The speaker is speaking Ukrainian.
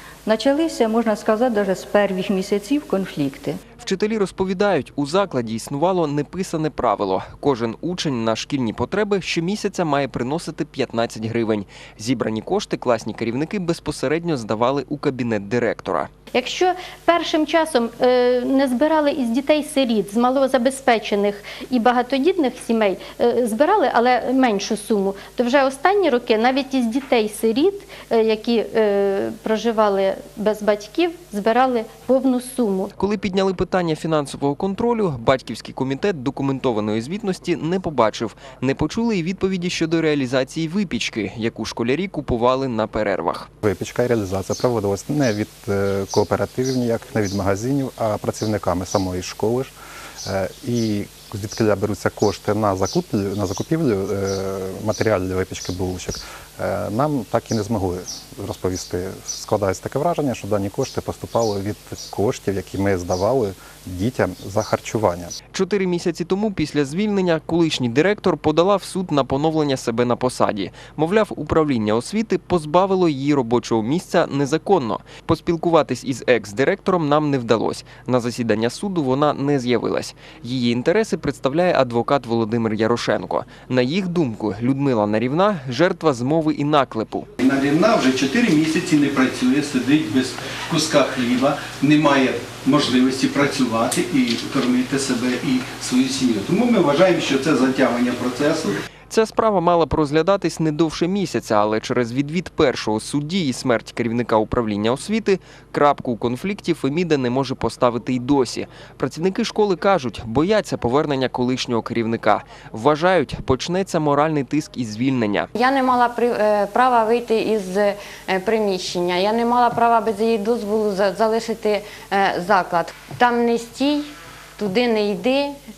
Почалися, можна сказати, навіть з перших місяців конфлікти. Вчителі розповідають, у закладі існувало неписане правило. Кожен учень на шкільні потреби щомісяця має приносити 15 гривень. Зібрані кошти класні керівники безпосередньо здавали у кабінет директора. Якщо першим часом е, не збирали із дітей-сиріт, з малозабезпечених і багатодітних сімей, е, збирали, але меншу суму, то вже останні роки навіть із дітей-сиріт, е, які е, проживали без батьків, збирали повну суму. Коли підняли питання фінансового контролю, батьківський комітет документованої звітності не побачив. Не почули і відповіді щодо реалізації випічки, яку школярі купували на перервах. Випічка і реалізація проводилась не від е, кооперативів ніяких, від магазинів, а працівниками самої школи. Е, І звідки беруться кошти на закупівлю, на закупівлю е, матеріалів для випічки булочок, нам так і не змогли розповісти. Складається таке враження, що дані кошти поступали від коштів, які ми здавали дітям за харчування. Чотири місяці тому, після звільнення, колишній директор подала в суд на поновлення себе на посаді. Мовляв, управління освіти позбавило її робочого місця незаконно. Поспілкуватись із екс-директором нам не вдалося. На засідання суду вона не з'явилась. Її інтереси представляє адвокат Володимир Ярошенко. На їх думку, Людмила Нарівна жертва змови і наклепу. Нарівна вже 4 місяці не працює, сидить без куска хліба, не має можливості працювати і кормити себе і свою сім'ю. Тому ми вважаємо, що це затягування процесу. Ця справа мала б розглядатись не довше місяця, але через відвід першого судді і смерть керівника управління освіти крапку у конфлікті Феміда не може поставити й досі. Працівники школи кажуть, бояться повернення колишнього керівника. Вважають, почнеться моральний тиск і звільнення. Я не мала е, права вийти із е, приміщення. Я не мала права без її дозволу за- залишити е, заклад. Там не стій, туди не йди.